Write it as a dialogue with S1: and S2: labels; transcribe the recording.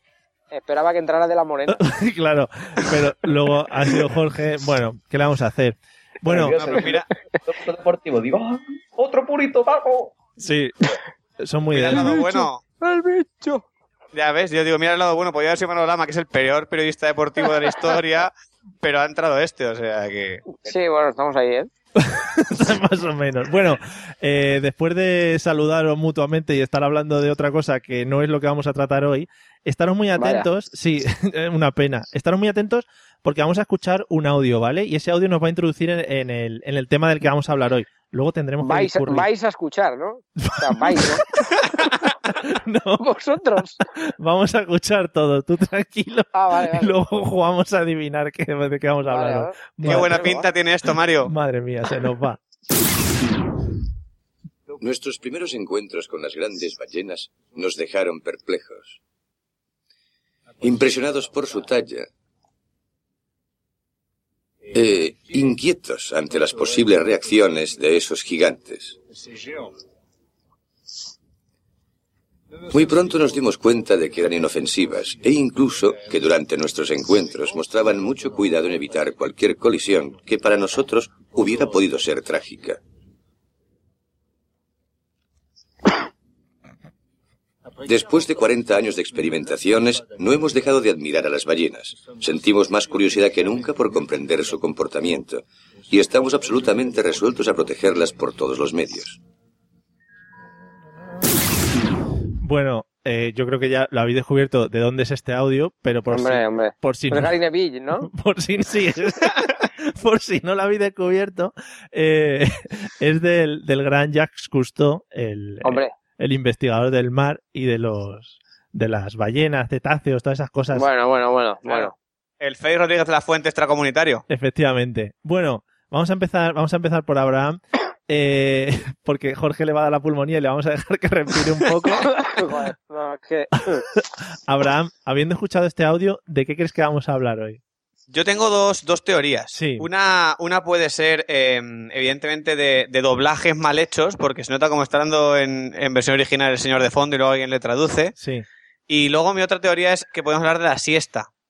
S1: esperaba que entrara de la morena.
S2: claro, pero luego ha sido Jorge. Bueno, ¿qué le vamos a hacer? Bueno,
S3: Yo
S4: No,
S3: soy
S4: pero mira,
S3: locutor deportivo, digo, "Ah, otro purito, pago.
S2: sí, son muy
S4: mira
S2: de...
S4: el lado bueno. ¡El bicho! Ya ves, yo digo, mira el lado bueno, podría haber sido Manolo Lama, que es el peor periodista deportivo de la historia, pero ha entrado este, o sea que...
S1: Sí, bueno, estamos ahí, ¿eh?
S2: Más o menos. Bueno, eh, después de saludaros mutuamente y estar hablando de otra cosa que no es lo que vamos a tratar hoy, estaros muy
S1: Vaya.
S2: atentos. Sí, una pena. Estaros muy atentos porque vamos a escuchar un audio, ¿vale? Y ese audio nos va a introducir en, en el, en el tema del que vamos a hablar hoy. Luego tendremos que
S1: Vais,
S2: discurrir.
S1: vais a escuchar, ¿no? O sea, vais, ¿no?
S2: No,
S1: Vosotros.
S2: vamos a escuchar todo. Tú tranquilo.
S1: Ah, vale,
S2: Y
S1: vale.
S2: luego jugamos a adivinar qué, de qué vamos a
S1: Vale,
S2: hablar. hoy.
S1: vale.
S4: Qué
S2: Madre-
S4: buena pinta tiene esto, Mario.
S2: Madre mía, se nos va.
S5: Nuestros primeros encuentros con las grandes ballenas nos dejaron perplejos. Impresionados por su talla, e inquietos ante las posibles reacciones de esos gigantes. Muy pronto nos dimos cuenta de que eran inofensivas e incluso que durante nuestros encuentros mostraban mucho cuidado en evitar cualquier colisión que para nosotros hubiera podido ser trágica. Después de 40 años de experimentaciones, no hemos dejado de admirar a las ballenas. Sentimos más curiosidad que nunca por comprender su comportamiento y estamos absolutamente resueltos a protegerlas por todos los medios.
S2: Bueno, eh, yo creo que ya lo habéis descubierto de dónde es este audio, pero por si,
S1: Hombre, hombre.
S2: por si
S1: Pero
S2: no,
S1: Gary Neville, ¿no?
S2: por si sí, es- por si no lo habéis descubierto, eh, es del, del gran Jacques Cousteau, el,
S1: Hombre,
S2: el investigador del mar y de los de las ballenas, cetáceos, todas esas cosas.
S1: bueno, bueno, bueno, bueno.
S4: El Félix Rodríguez de la Fuente extracomunitario.
S2: Efectivamente. Bueno, vamos a empezar, vamos a empezar por Abraham, eh, porque Jorge le va a dar la pulmonía y le vamos a dejar que respire un poco.
S1: Joder, no, es que-
S2: Abraham, habiendo escuchado este audio, ¿de qué crees que vamos a hablar hoy?
S4: Yo tengo dos, dos teorías.
S2: Sí.
S4: Una, una puede ser, eh, evidentemente, de, de doblajes mal hechos, porque se nota como está dando en, en versión original el señor de fondo y luego alguien le traduce.
S2: Sí.
S4: Y luego mi otra teoría es que podemos hablar de la siesta.